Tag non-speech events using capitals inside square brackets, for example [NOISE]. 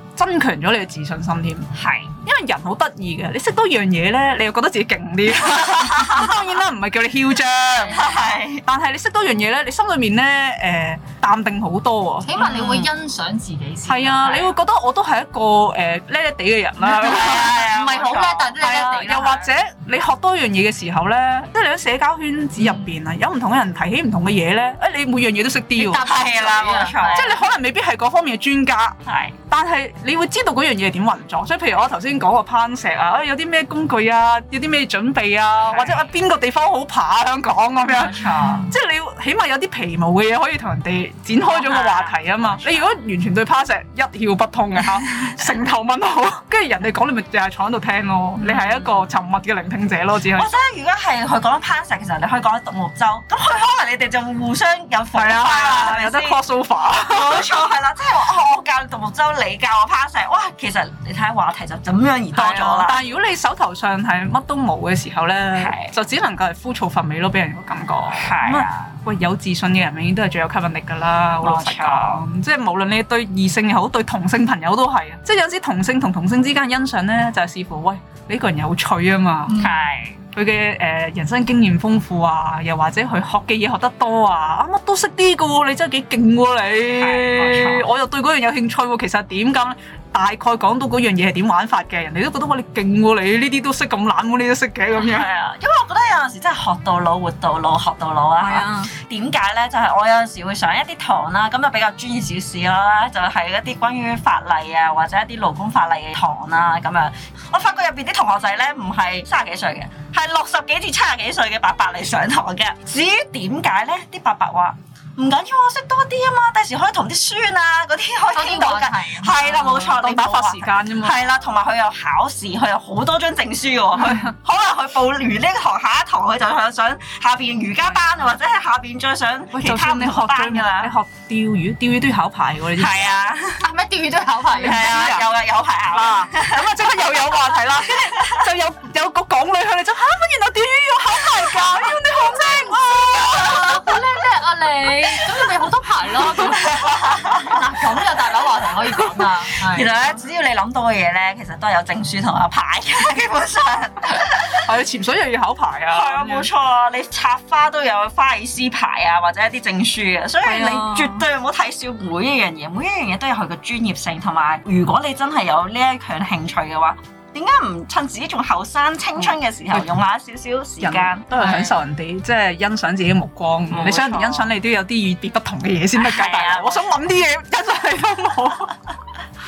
增強咗你嘅自信心添。係，因為人好得意嘅，你識多樣嘢咧，你又覺得自己勁啲。 [LAUGHS] 咁當然啦，唔係叫你囂張，係但係你識多樣嘢咧，你心裏面咧誒、呃淡定好多喎。起碼你會欣賞自己先。係啊，你會覺得我都係一個誒叻叻地嘅人啦。唔係好叻，但係係叻啊，叻地啦又或者你學多樣嘢嘅時候咧，即係你喺社交圈子入邊啊，有唔同嘅人提起唔同嘅嘢咧，誒你每樣嘢都識啲喎，係啦啊冇錯即係你可能未必係嗰方面嘅專家，係但係你會知道嗰樣嘢係點運作。所以譬如我頭先講個攀石啊，誒有啲咩工具啊，有啲咩準備啊，係或者啊邊個地方好爬啊香港咁樣冇。錯，即係你起碼有啲皮毛嘅嘢可以同人哋展開咗個話題啊嘛！你如果完全對攀石一竅不通嘅 [LAUGHS] 嚇，成頭問號，跟住人哋講你咪就係坐喺度聽咯，你係一個沉默嘅聆聽者咯，只係或。者如果係佢講攀石嘅時候，你可以講獨木舟，咁佢可能你哋就互相有火花係啦，係啊，咪有得先 crossover，啊冇錯係啦，即係話哦我教你獨木舟，你教我攀石，哇！其實你睇下話題就咁樣而多咗係啊啦，但係如果你手頭上係乜都冇嘅時候咧係，就只能夠係枯燥乏味咯，俾人個感覺。係咁啊。喂，有自信嘅人永遠都係最有吸引力㗎啦，好老實講，即係無論你對異性又好，對同性朋友都係啊，即係有時同性同同性之間嘅欣賞咧，就係、視乎喂你個人有趣啊嘛，係佢嘅誒人生經驗豐富啊，又或者佢學嘅嘢學得多啊，啊乜都識啲㗎喎，你真係幾勁係喎冇你，我又對嗰樣有興趣喎、其實點咁呢？大概講到嗰樣嘢係點玩法嘅，人哋都覺得哇你勁喎、你呢啲都識咁懶喎，你都識嘅咁樣。係啊，因為我覺得有陣時真係學到老活到老，學到老啊。點解咧？就係、我有陣時會上一啲堂啦，咁就啊比較專業少少啦，就係、一啲關於法例啊，或者一啲勞工法例嘅堂啦咁樣。我發覺入邊啲同學仔咧，唔係三十幾歲嘅，係六十幾至七十幾歲嘅伯伯嚟上堂嘅。至於點解咧？啲伯伯話唔緊要，我識多啲啊嘛，第時可以同啲孫啊嗰啲可以傾到多啲㗎話題。係啦， [LAUGHS] 冇錯，當你啊打冇發話時間啫嘛。係啦，同埋佢有考試，佢有好多張證 [LAUGHS] 書喎。佢可能佢報完呢個堂下一堂，佢就想上下邊瑜伽班，或者係下邊再上喂，其就他算唔你學同班咗㗎啦。你學釣魚，釣魚都要考牌喎，你知唔知係啊，啊咩釣魚都考牌嘅，係啊，有啊，有排啊。啊？咁啊，即刻又有話題啦，跟住就有有個港女向你就嚇，啊乜原來釣魚要考牌㗎，要你好叻喎！好叻叻啊你，咁你咪好多牌咯。咁嗱咁有大把話題可以講啊啦。係原來咧，只要你諗到嘅嘢咧，其實都係有證書同埋有牌嘅，基本上係係啊潛水又要考牌啊！啊，冇錯啊！你插花都有花藝師牌啊，或者一啲證書嘅，所以你係啊絕對唔好睇小每一樣嘢，每一樣嘢都有佢嘅專業性，同埋如果你真係有呢一樣興趣嘅話，點解唔趁自己仲後生、青春嘅時候嗯用下少少時間人？都係享受人哋，即係欣賞自己嘅目光冇。你想人哋錯欣賞你，都有啲與別不同嘅嘢先得㗎，係啊大佬。我想諗啲嘢欣賞你都 [LAUGHS] 冇。